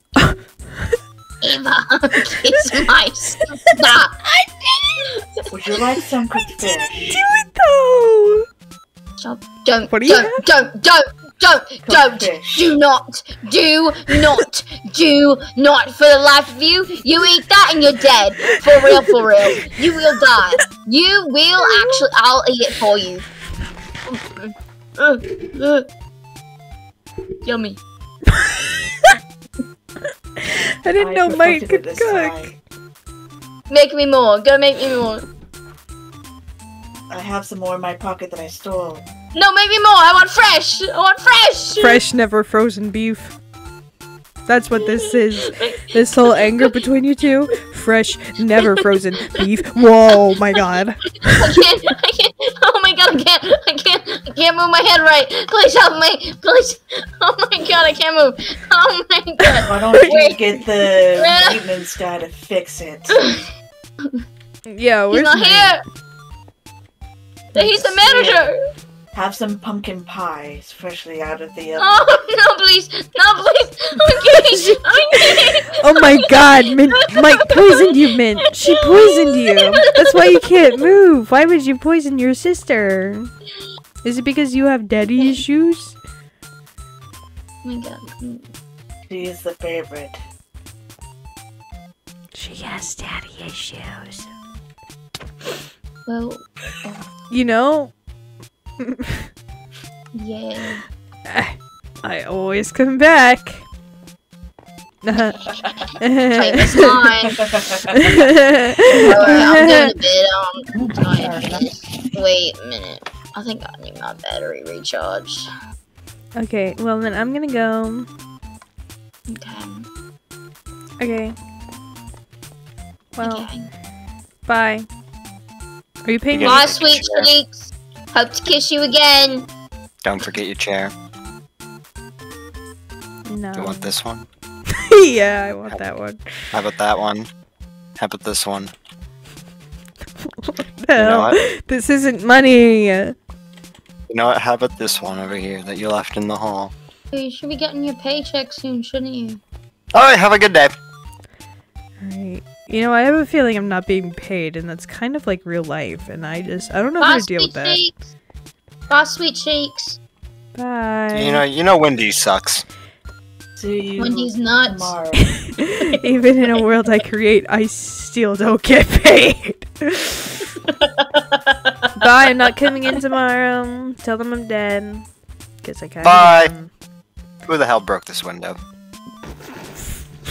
Eva, kiss my sister. Would you like some cooked fish? Do it though. Stop. Don't. What do you don't, have? don't. Don't. Don't. Don't. fish. Do not. Do not. Do not. For the life of you, you eat that and you're dead. For real. For real. You will die. You will actually. I'll eat it for you. Uh, uh. Yummy. I didn't I know Mite could cook. time. Make me more. Go make me more. I have some more in my pocket that I stole. No, maybe more. I want fresh. I want fresh. Fresh, never frozen beef. That's what this is. This whole anger between you two. Fresh, never frozen beef. Whoa, oh my god. I can't. I can't. Oh my god, I can't. I can't. I can't move my head right. Please help me. Please. Oh my god, I can't move. Oh my god. Why don't you Wait. get the maintenance guy to fix it? Yeah, He's where's not here. He's the manager. Have some pumpkin pie, it's freshly out of the oven. Oh no, please. No, please. I'm kidding. I'm kidding. Oh my god, Mint, Mite poisoned you, Mint. She poisoned you. That's why you can't move. Why would you poison your sister? Is it because you have daddy issues? Oh my god. She is the favorite. She has daddy issues. Well, You know, yeah. I always come back. Famous line. Alright, I'm going to bed. Um, I'm tired. Wait a minute. I think I need my battery recharged. okay, well then I'm gonna go. Okay. Okay. Well, okay. bye. Are you paying? Yeah. Bye, sweet cheeks. Hope to kiss you again. Don't forget your chair. No. You want this one? yeah, I want that one. How about that one? How about this one? What the You know hell? This isn't money. You know what? How about this one over here that you left in the hall? You should be getting your paycheck soon, shouldn't you? Alright, have a good day. Alright. You know, I have a feeling I'm not being paid, and that's kind of like real life, and I just I don't know how to deal with that. cheeks. Bye, sweet cheeks. Bye. You know, you know Wendy sucks. See you Wendy's nuts. tomorrow. Even in a world I create, I still don't get paid. Bye, I'm not coming in tomorrow. Tell them I'm dead. Guess I kinda Bye. am. Who the hell broke this window?